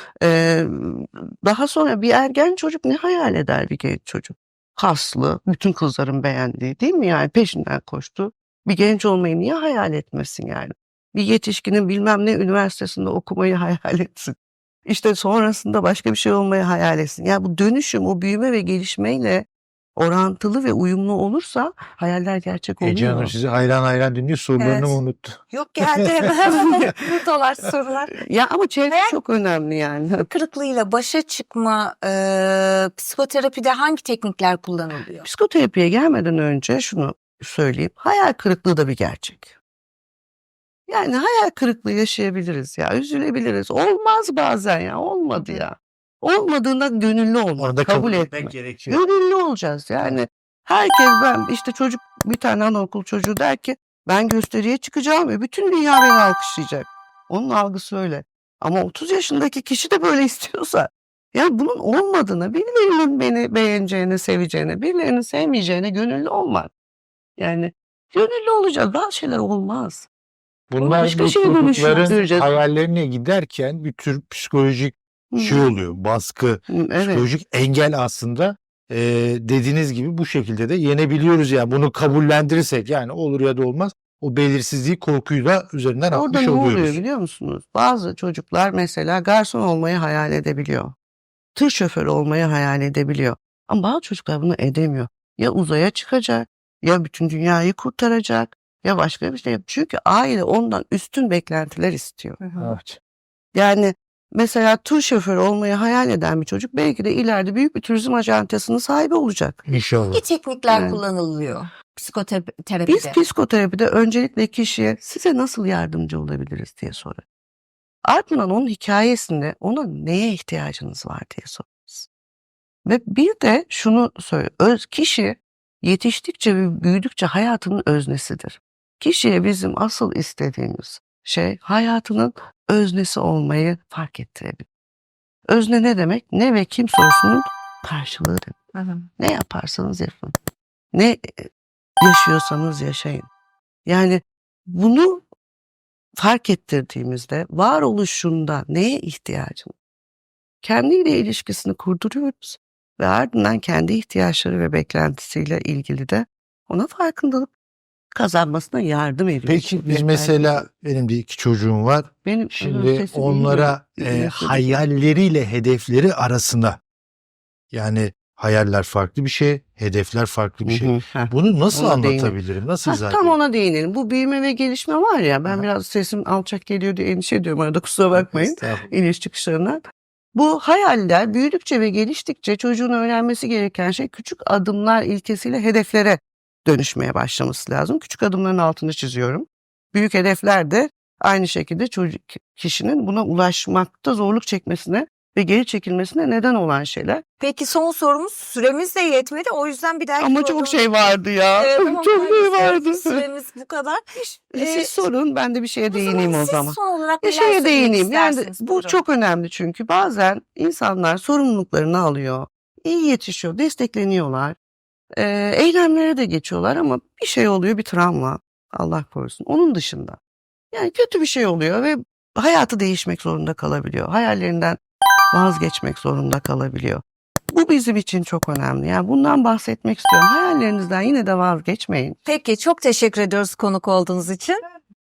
Ee, daha sonra bir ergen çocuk ne hayal eder bir genç çocuk? Kaslı, bütün kızların beğendiği değil mi yani peşinden koştu. Bir genç olmayı niye hayal etmesin yani? Bir yetişkinin bilmem ne üniversitesinde okumayı hayal etsin. İşte sonrasında başka bir şey olmayı hayal etsin. Yani bu dönüşüm, o büyüme ve gelişmeyle orantılı ve uyumlu olursa hayaller gerçek oluyor. Ece Hanım sizi hayran hayran dinliyor sorularını Evet. mı unuttu? Yok geldi hemen. Buradalar sorular. Ya ama çevre çok önemli yani. Kırıklığıyla başa çıkma e, psikoterapide hangi teknikler kullanılıyor? Psikoterapiye gelmeden önce şunu söyleyeyim. Hayal kırıklığı da bir gerçek. Yani hayal kırıklığı yaşayabiliriz ya. Üzülebiliriz. Olmaz bazen ya. Olmadı ya. Olmadığında gönüllü olmak. Orada kabul etmek. etmek gerekiyor. Gönüllü olacağız yani. Herkes ben işte çocuk bir tane anaokul çocuğu der ki ben gösteriye çıkacağım ve bütün dünya beni alkışlayacak. Onun algısı öyle. Ama 30 yaşındaki kişi de böyle istiyorsa yani bunun olmadığını, birilerinin beni beğeneceğini, seveceğini, birilerinin sevmeyeceğine gönüllü olmak. Yani gönüllü olacağız. Bazı şeyler olmaz. Bunlar başka bu çocukların hayallerine giderken bir tür psikolojik şey oluyor. Baskı, Evet. psikolojik engel aslında e, dediğiniz gibi bu şekilde de yenebiliyoruz yani bunu kabullendirirsek yani olur ya da olmaz o belirsizliği korkuyu da üzerinden Orada atmış ne oluyor oluyoruz. biliyor musunuz? Bazı çocuklar mesela garson olmayı hayal edebiliyor. Tır şoförü olmayı hayal edebiliyor. Ama bazı çocuklar bunu edemiyor. Ya uzaya çıkacak, ya bütün dünyayı kurtaracak, ya başka bir şey. Çünkü aile ondan üstün beklentiler istiyor. Evet. Yani mesela tur şoförü olmayı hayal eden bir çocuk belki de ileride büyük bir turizm ajantasının sahibi olacak. İnşallah. Hangi teknikler Evet. kullanılıyor psikoterapide? Biz psikoterapide öncelikle kişiye size nasıl yardımcı olabiliriz diye soruyoruz. Ardından onun hikayesinde ona neye ihtiyacınız var diye soruyoruz. Ve bir de şunu söyle, öz, kişi yetiştikçe ve büyüdükçe hayatının öznesidir. Kişiye bizim asıl istediğimiz şey hayatının öznesi olmayı fark ettirebilir. Özne ne demek? Ne ve kim sorusunun karşılığı demek. Ne yaparsanız yapın. Ne e, yaşıyorsanız yaşayın. Yani bunu fark ettirdiğimizde varoluşunda neye ihtiyacın? Kendiyle ilişkisini kurduruyoruz ve ardından kendi ihtiyaçları ve beklentisiyle ilgili de ona farkındalık kazanmasına yardım ediyoruz. Peki biz mesela benim de iki çocuğum var. benim Şimdi onlara e, Nasıl? hayalleriyle hedefleri arasında yani hayaller farklı bir şey, hedefler farklı bir şey. hı, heh. Bunu nasıl Ona değinelim. anlatabilirim? Nasıl Heh, izah tam ona değinelim. Bu büyüme ve gelişme var ya ben Aha. biraz sesim alçak geliyor diye endişe ediyorum arada kusura bakmayın. İniş çıkışlarından. Bu hayaller büyüdükçe ve geliştikçe çocuğun öğrenmesi gereken şey küçük adımlar ilkesiyle hedeflere dönüşmeye başlaması lazım. Küçük adımların altını çiziyorum. Büyük hedefler de aynı şekilde çocuk kişinin buna ulaşmakta zorluk çekmesine ve geri çekilmesine neden olan şeyler. Peki son sorumuz süremiz de yetmedi. O yüzden bir dahaki Ama çok programda- şey vardı ya. Evet, çok şey vardı. Süremiz bu kadar. E, Ee, Siz sorun ben de bir şeye o zaman değineyim o siz zaman. son olarak Ya neler şeye değineyim. Yani bu Buyurun. çok önemli çünkü bazen insanlar sorumluluklarını alıyor. iyi yetişiyor, destekleniyorlar. Ee, eylemlere de geçiyorlar ama bir şey oluyor bir travma. Allah korusun. Onun dışında. Yani kötü bir şey oluyor ve hayatı değişmek zorunda kalabiliyor. Hayallerinden vazgeçmek zorunda kalabiliyor. Bu bizim için çok önemli. Yani bundan bahsetmek istiyorum. Hayallerinizden yine de vazgeçmeyin. Peki çok teşekkür ediyoruz konuk olduğunuz için.